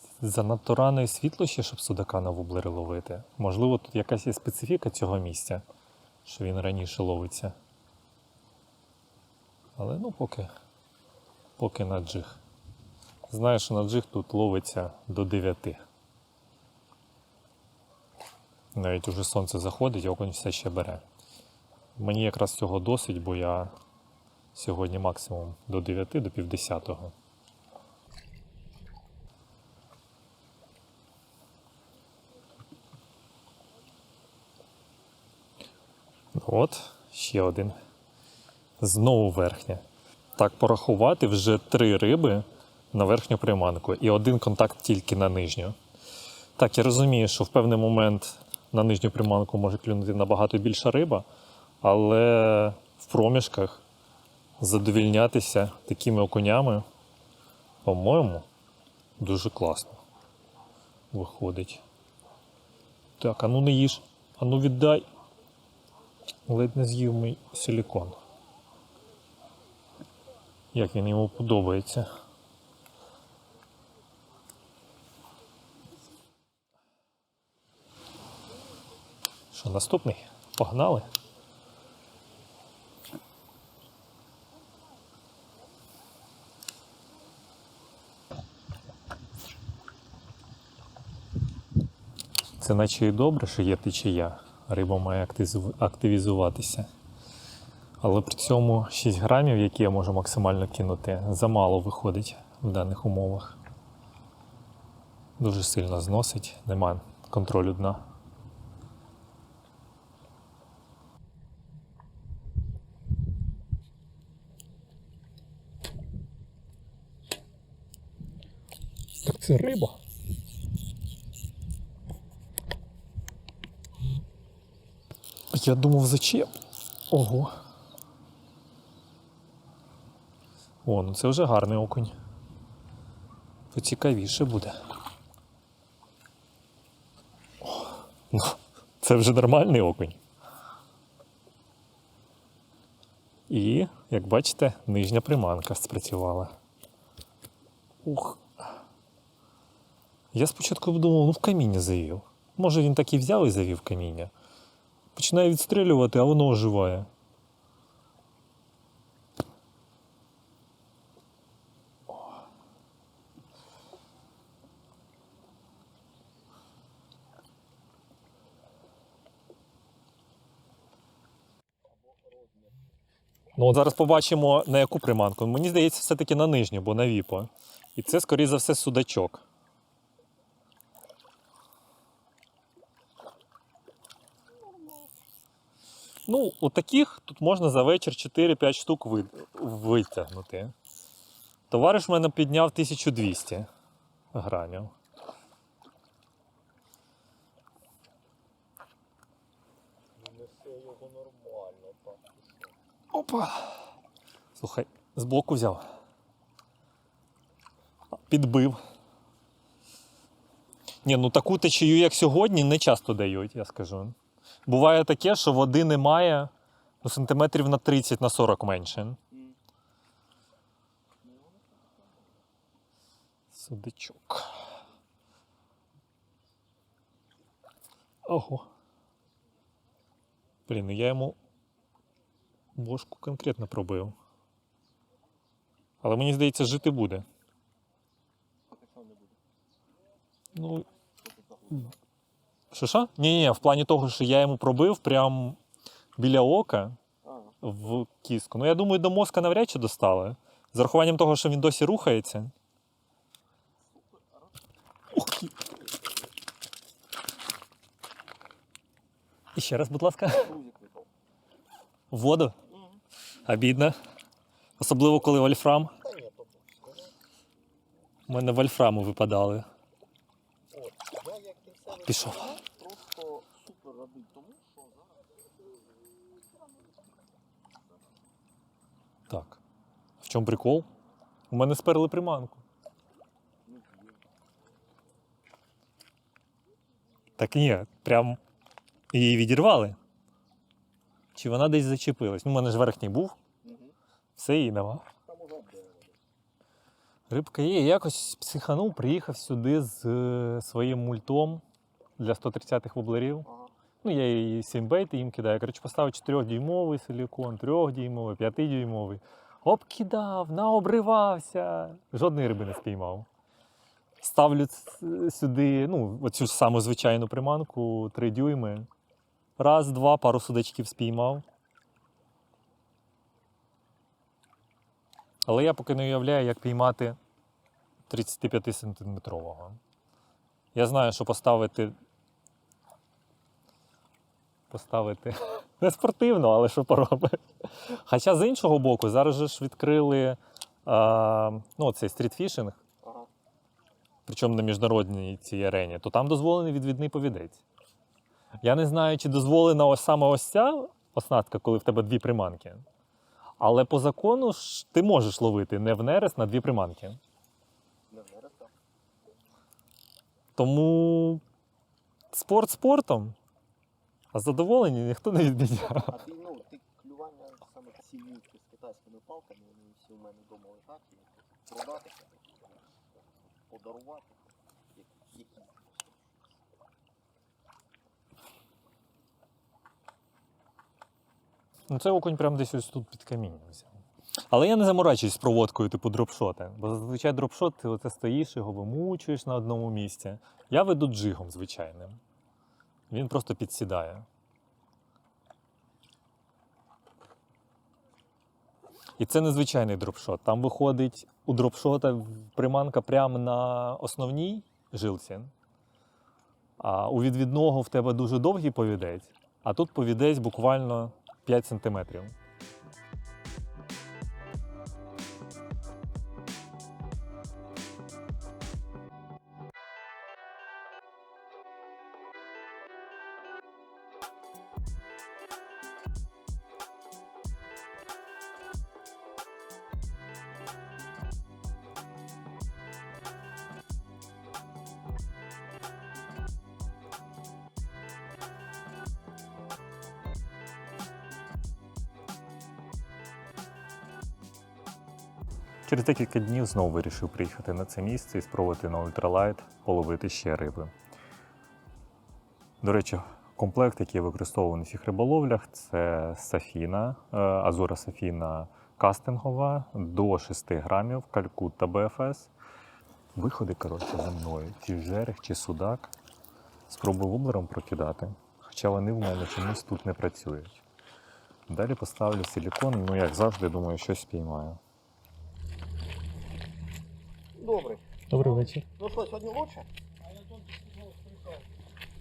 занадто рано і світло ще, щоб судака на воблери ловити. Можливо, тут якась є специфіка цього місця, що він раніше ловиться. Але ну поки, поки на джиг. Знаю, що на джиг тут ловиться до 9. Навіть уже сонце заходить, а окунь все ще бере. Мені якраз цього досить, бо я сьогодні максимум до 9, до півдесятого. От, ще один. Знову верхня. Так, порахувати вже три риби на верхню приманку і один контакт тільки на нижню. Так, я розумію, що в певний момент на нижню приманку може клюнути набагато більша риба, але в проміжках задовільнятися такими окунями, по-моєму, дуже класно виходить. Так, а ну не їж, а ну віддай. Ледь не з'їв мій силікон. Як він йому подобається. Що, наступний? Погнали? Це наче і добре, що є течія. Риба має активізуватися. Але при цьому 6 грамів, які я можу максимально кинути, замало виходить в даних умовах. Дуже сильно зносить, немає контролю дна. Так це риба. Я думав зачеп. Ого. О, ну це вже гарний окунь. Поцікавіше буде. О, ну, це вже нормальний окунь. І, як бачите, нижня приманка спрацювала. Ух. Я спочатку думав, ну в каміння завів. Може він так і взяв і завів каміння. Починає відстрілювати, а воно оживає. Ну, от зараз побачимо, на яку приманку. Мені здається, все-таки на нижню, бо на віпо. І це, скоріше за все, судачок. Ну, у таких тут можна за вечір 4-5 штук витягнути. Товариш в мене підняв 1200 грамів. Опа. Слухай, збоку взяв. Підбив. Ні, ну таку течію, як сьогодні, не часто дають, я скажу. Буває таке, що води немає ну, сантиметрів на 30 на 40 менше. Судачок. Ого. Блін, ну я йому бошку конкретно пробив. Але мені здається, жити буде. Ну. Що що? Ні, ні, в плані того, що я йому пробив прям біля ока в кіску. Ну, я думаю, до мозка навряд чи достали. З урахуванням того, що він досі рухається. Ух, І ще раз, будь ласка. В воду? Обідно. Особливо, коли вольфрам. У мене вольфраму випадали. Пішов. Тому, що Так. В чому прикол? У мене сперли приманку. Так ні, прям її відірвали. Чи вона десь зачепилась? Ну, у мене ж верхній був, все її нема. Рибка є, я якось психанув, приїхав сюди з е, своїм мультом для 130-х воблерів. Ну, я її сімбейти їм кидаю. Коротше, поставив 4-дюймовий силікон, 3-дюймовий, 5-дюймовий. Обкидав, наобривався. Жодної риби не спіймав. Ставлю сюди, ну, оцю саму звичайну приманку, 3 дюйми. Раз, два, пару судачків спіймав. Але я поки не уявляю, як піймати 35-сантиметрового. Я знаю, що поставити. Поставити не спортивно, але що поробити. Хоча з іншого боку, зараз же ж відкрили а, ну, цей стрітфішинг, Ага. причому на міжнародній цій арені, то там дозволений відвідний повідець. Я не знаю, чи дозволена ось саме ось ця оснастка, коли в тебе дві приманки. Але по закону ж ти можеш ловити не в нерест на дві приманки. Не в нереста. Тому спорт спортом, а задоволення ніхто не відміняв. А ти, ну, ти клювання саме ці вудки з китайськими палками, вони всі у мене вдома лежать, і продати, подарувати. Ну, це окунь прямо десь ось тут під камінням взяв. Але я не заморачуюсь з проводкою, типу дропшоти. Бо зазвичай дропшот, ти оце стоїш, його вимучуєш на одному місці. Я веду джигом звичайним. Він просто підсідає. І це незвичайний дропшот. Там виходить у дропшота приманка прямо на основній жилці. А у відвідного в тебе дуже довгий повідець, а тут повідець буквально 5 сантиметрів. Декілька днів знову вирішив приїхати на це місце і спробувати на ультралайт половити ще риби. До речі, комплект, який використовуваний в цих риболовлях, це Сафіна, е, Азура Сафіна кастингова до 6 грамів, Калькутта БФС. Виходи, коротше, за мною. Чи жерех, чи судак. Спробую воблером прокидати, хоча вони в мене чомусь тут не працюють. Далі поставлю силікон, ну як завжди, думаю, щось спіймаю. Добрий. Добрий вечір. Ну що, сьогодні лучше?